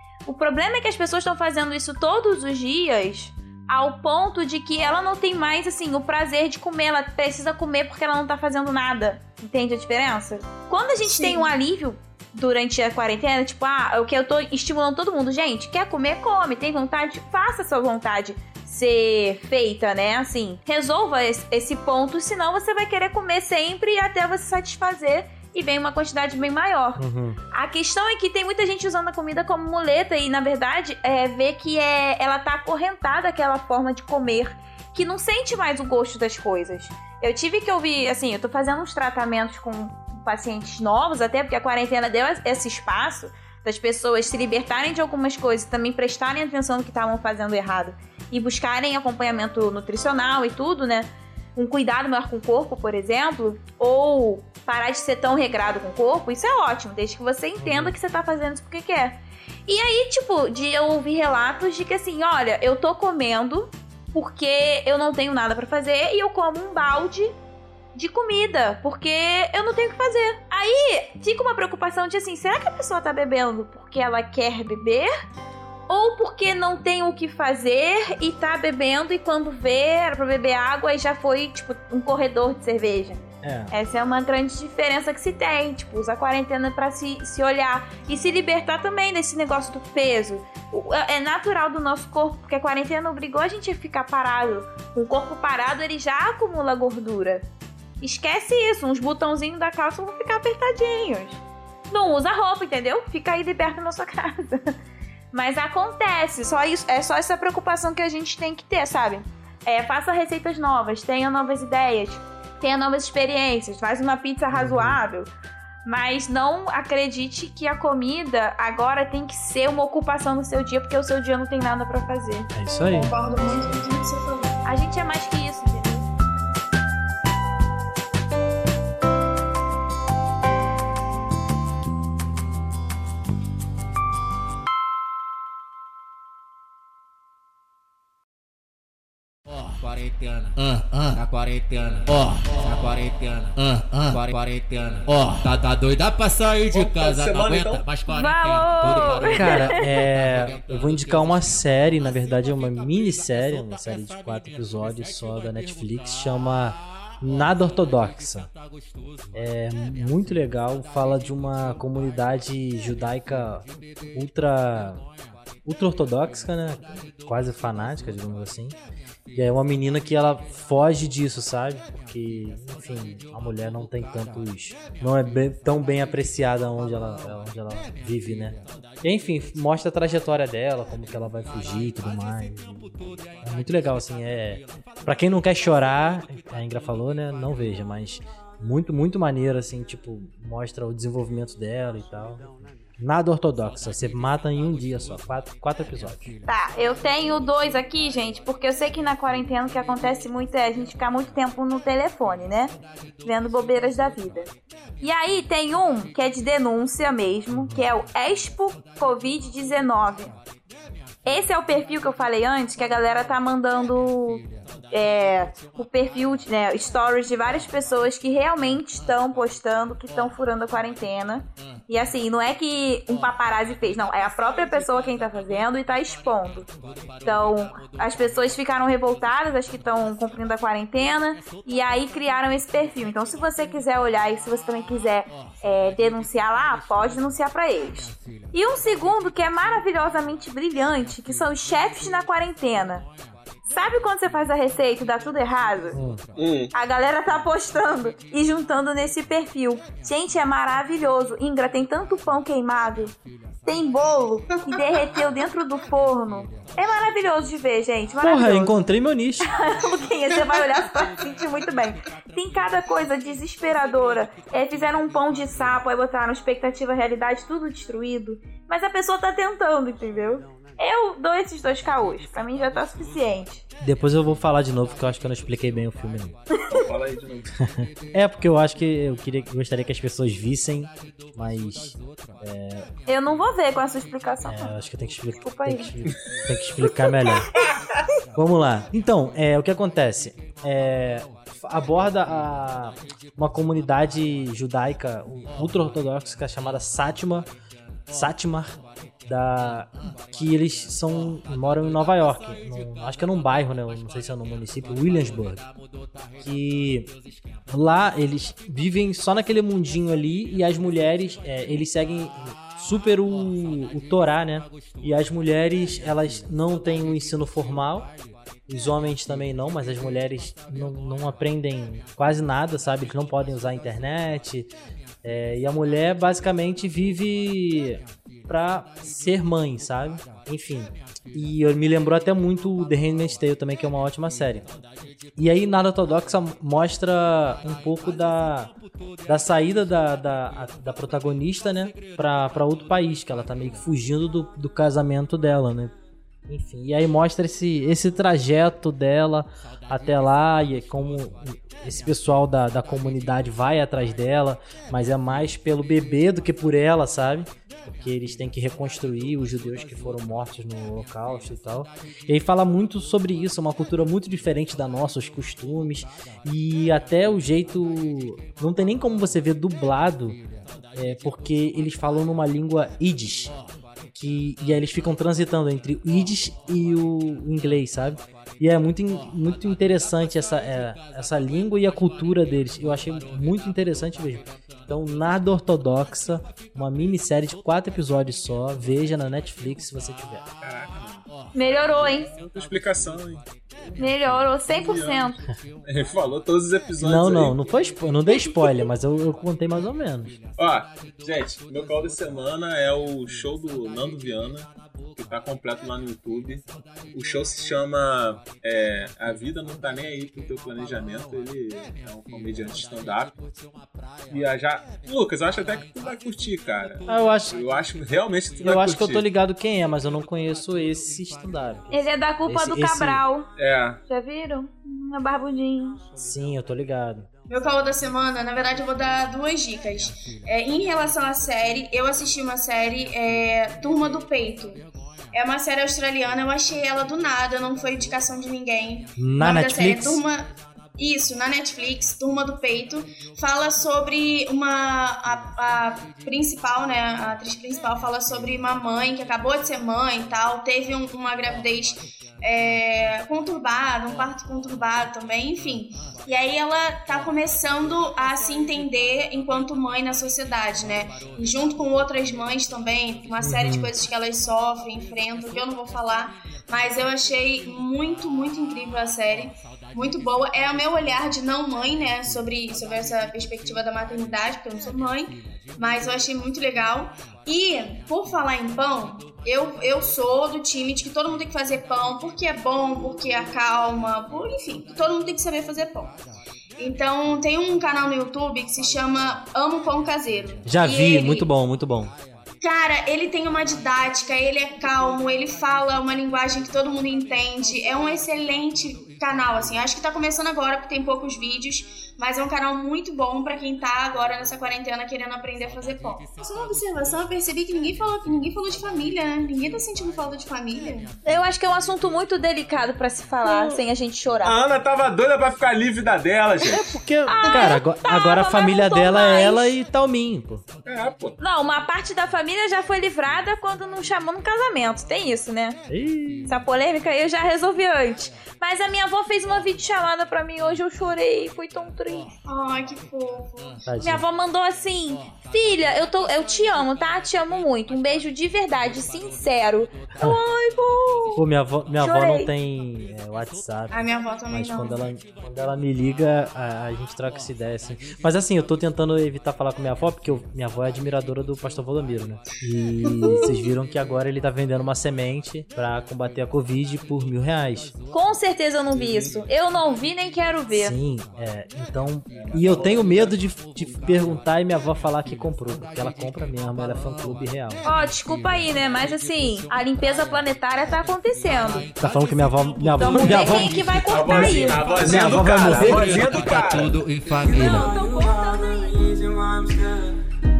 O problema é que as pessoas estão fazendo isso todos os dias ao ponto de que ela não tem mais, assim, o prazer de comer. Ela precisa comer porque ela não tá fazendo nada. Entende a diferença? Quando a gente Sim. tem um alívio durante a quarentena, tipo, ah, o que eu tô estimulando todo mundo, gente, quer comer, come, tem vontade, faça a sua vontade ser feita, né? Assim, resolva es- esse ponto, senão você vai querer comer sempre até você satisfazer e vem uma quantidade bem maior. Uhum. A questão é que tem muita gente usando a comida como muleta e, na verdade, é ver que é, ela tá acorrentada àquela forma de comer, que não sente mais o gosto das coisas. Eu tive que ouvir, assim, eu tô fazendo uns tratamentos com pacientes novos, até porque a quarentena deu esse espaço das pessoas se libertarem de algumas coisas e também prestarem atenção no que estavam fazendo errado e buscarem acompanhamento nutricional e tudo, né? Um cuidado maior com o corpo, por exemplo, ou parar de ser tão regrado com o corpo, isso é ótimo, desde que você entenda que você tá fazendo isso porque quer. E aí, tipo, de eu ouvir relatos de que assim, olha, eu tô comendo porque eu não tenho nada pra fazer e eu como um balde de comida, porque eu não tenho o que fazer. Aí fica uma preocupação de assim, será que a pessoa tá bebendo porque ela quer beber? Ou porque não tem o que fazer e tá bebendo e quando vê era pra beber água e já foi, tipo, um corredor de cerveja. É. Essa é uma grande diferença que se tem, tipo, usar a quarentena pra se, se olhar e se libertar também desse negócio do peso. O- É é natural do nosso corpo, porque a quarentena obrigou a gente a ficar parado. Com o corpo parado, ele já acumula gordura. Esquece isso, uns botãozinhos da calça vão ficar apertadinhos. Não usa roupa, entendeu? Fica aí liberto na sua casa. Mas acontece, só isso, é só essa preocupação que a gente tem que ter, sabe? É, faça receitas novas, tenha novas ideias tenha novas experiências, faz uma pizza razoável. Mas não acredite que a comida agora tem que ser uma ocupação do seu dia, porque o seu dia não tem nada pra fazer. É isso aí. Concordo muito com tudo que você falou. A gente é mais que isso, entendeu? Quarentena, ah, ah, tá quarentena, ó, tá quarentena, ah, ah, quare- quarentena, ó, tá, tá doida pra sair de Bom, tá casa, não semana, aguenta então. mais quarentena. Valor! Todo barulho. Cara, é, eu vou indicar uma série, na verdade é uma minissérie, uma série de quatro episódios só da Netflix, chama Nada Ortodoxa. Tá É muito legal, fala de uma comunidade judaica ultra ultra ortodoxa, né? Quase fanática, digamos assim. E é uma menina que ela foge disso, sabe? Porque, enfim, a mulher não tem tantos. Não é bem- tão bem apreciada onde ela, onde ela vive, né? E, enfim, mostra a trajetória dela, como que ela vai fugir e tudo mais. É muito legal, assim. É... Pra quem não quer chorar, a Ingra falou, né? Não veja, mas muito, muito maneiro, assim. Tipo, mostra o desenvolvimento dela e tal. Nada ortodoxa, você mata em um dia só. Quatro, quatro episódios. Tá, eu tenho dois aqui, gente, porque eu sei que na quarentena o que acontece muito é a gente ficar muito tempo no telefone, né? Vendo bobeiras da vida. E aí tem um que é de denúncia mesmo, que é o Expo Covid-19. Esse é o perfil que eu falei antes, que a galera tá mandando é, o perfil, né, stories de várias pessoas que realmente estão postando, que estão furando a quarentena. E assim, não é que um paparazzi fez, não. É a própria pessoa quem tá fazendo e tá expondo. Então, as pessoas ficaram revoltadas, as que estão cumprindo a quarentena, e aí criaram esse perfil. Então, se você quiser olhar e se você também quiser é, denunciar lá, pode denunciar pra eles. E um segundo que é maravilhosamente brilhante, que são os chefes na quarentena. Sabe quando você faz a receita e dá tudo errado? Hum, A galera tá postando e juntando nesse perfil. Gente, é maravilhoso. Ingra, tem tanto pão queimado. Tem bolo que derreteu dentro do forno. É maravilhoso de ver, gente. Porra, Maravilhoso. encontrei meu nicho. Porque você vai olhar e vai se sentir muito bem. Tem cada coisa desesperadora. É, fizeram um pão de sapo, aí botaram expectativa, realidade, tudo destruído. Mas a pessoa tá tentando, entendeu? Eu dou esses dois caôs. Pra mim já tá suficiente. Depois eu vou falar de novo, porque eu acho que eu não expliquei bem o filme. Não. fala aí de novo. É, porque eu acho que eu queria, gostaria que as pessoas vissem, mas Eu não vou ver com essa explicação. é, não. eu acho que eu tenho que, explicar, Desculpa tenho aí. que, expli- tenho que explicar melhor. Vamos lá. Então, é, o que acontece? É, aborda a- uma comunidade judaica um ultra-ortodoxa é chamada Sátima, Satmar, da, que eles são moram em Nova York. num- acho que é num bairro, né? Não sei se é num município, Williamsburg. que lá eles vivem só naquele mundinho ali e as mulheres, é, eles seguem super o, o Torá, né? E as mulheres, elas não têm o ensino formal, os homens também não, mas as mulheres não, não aprendem quase nada, sabe? Eles não podem usar a internet. é, e a mulher basicamente vive pra ser mãe, sabe? Enfim. E eu- me lembrou até muito o The Handmaid's Tale também, que é uma ótima série. E aí, Nada Ortodoxa mostra um pouco da, da saída da, da, a- da protagonista, né? Pra, pra outro país, que ela tá meio que fugindo do, do casamento dela, né? Enfim, e aí mostra esse, esse trajeto dela até lá e como esse pessoal da, da comunidade vai atrás dela, mas é mais pelo bebê do que por ela, sabe? Porque eles têm que reconstruir os judeus que foram mortos no Holocausto e tal. E aí fala muito sobre isso, é uma cultura muito diferente da nossa, os costumes e até o jeito. Não tem nem como você ver dublado, é, porque eles falam numa língua Yiddish. Que, e aí eles ficam transitando entre o Yiddish e o inglês, sabe? E é muito, in- muito interessante essa, é, essa língua e a cultura deles. Eu achei muito interessante mesmo. Então, Nada Ortodoxa, uma minissérie de quatro episódios só. Veja na Netflix se você tiver. Melhorou, hein? Muita explicação, hein? Melhorou 100%. Ele falou todos os episódios. Não, aí. não, não foi spo- não dei spoiler, mas eu, eu contei mais ou menos. Ó, gente, meu call da semana é o show do Nando Viana. tá completo lá no YouTube. O show se chama é, A Vida Não Tá Nem Aí Pro Teu Planejamento. Ele é um comediante stand-up. E a já... Lucas, eu acho até que tu vai curtir, cara. Ah, eu acho, Eu acho realmente que tu vai eu acho que eu curtir. tô ligado quem é, mas eu não conheço esse stand-up. Ele é da culpa Esse- do esse- Cabral. É, Já viram? Hum, é barbudinho. Sim, eu tô ligado. Meu caô da semana, na verdade, eu vou dar duas dicas. É, em relação à série, eu assisti uma série é, Turma do Peito. É uma série australiana, eu achei ela do nada, não foi indicação de ninguém. Na O nome da série é Netflix? Turma... Isso, na Netflix, Turma do Peito, fala sobre uma. A, a principal, né? A atriz principal fala sobre uma mãe que acabou de ser mãe e tal, teve um- uma gravidez é, conturbada, um parto conturbado também, enfim. E aí ela tá começando a se entender enquanto mãe na sociedade, né? E junto com outras mães também, uma série de coisas que elas sofrem, enfrentam, que eu não vou falar, mas eu achei muito, muito incrível a série. Muito boa. É o meu olhar de não mãe, né? Sobre, sobre essa perspectiva da maternidade, porque eu não sou mãe. Mas eu achei muito legal. E, por falar em pão, eu, eu sou do time de que todo mundo tem que fazer pão porque é bom, porque acalma, por, enfim, todo mundo tem que saber fazer pão. Então, tem um canal no YouTube que se chama Amo Pão Caseiro. Já E vi, ele- muito bom, muito bom. Cara, ele tem uma didática, ele é calmo, ele fala uma linguagem que todo mundo entende. É um excelente canal, assim. Acho que tá começando agora, porque tem poucos vídeos, mas é um canal muito bom pra quem tá agora nessa quarentena querendo aprender a fazer pão. Só uma observação, eu percebi que ninguém falou, que ninguém falou de família, né? Ninguém tá sentindo falta de família. Eu acho que é um assunto muito delicado pra se falar sem a gente chorar. a Ana tava doida pra ficar livre da dela, gente. Porque, Ah, cara, agora, agora a mas família não tô dela é mais. ela e Talmin, pô. É, pô. Não, uma parte da família já foi livrada quando não chamou no casamento. Tem isso, né? Ih, Essa polêmica eu já resolvi antes. Mas a minha avó fez uma videochamada pra mim hoje, eu chorei, fui tão triste. Ai, que fofo. Minha tadinho. avó mandou assim: Filha, eu, tô, eu te amo, tá? Te amo muito. Um beijo de verdade, sincero. Eu, Ai, bom. Pô, minha avó, minha avó não Chorei. tem é, WhatsApp. A Ah, minha avó também Mas não. quando ela, quando ela me liga, a, a gente troca essa ideia, assim. Mas assim, eu tô tentando evitar falar com minha avó, porque eu- minha avó é admiradora do pastor Valdomiro, né? E vocês viram que agora ele tá vendendo uma semente pra combater a Covid por mil reais. Com certeza eu não vi isso. Eu não vi nem quero ver. Sim, é. Então. E eu tenho medo de, de perguntar e minha avó falar que comprou. Porque ela compra mesmo, ela é fã clube real. Ó, desculpa aí, né? Mas assim, a limpeza planetária tá acontecendo. Tá falando que minha avó. Minha avó. Então vamos Minha ver avó quem que vai A cortar vozinha, isso. a vozinha do avó vai cara, a morrer. vozinha do Tá cara. tudo em família. Tão cortando aí.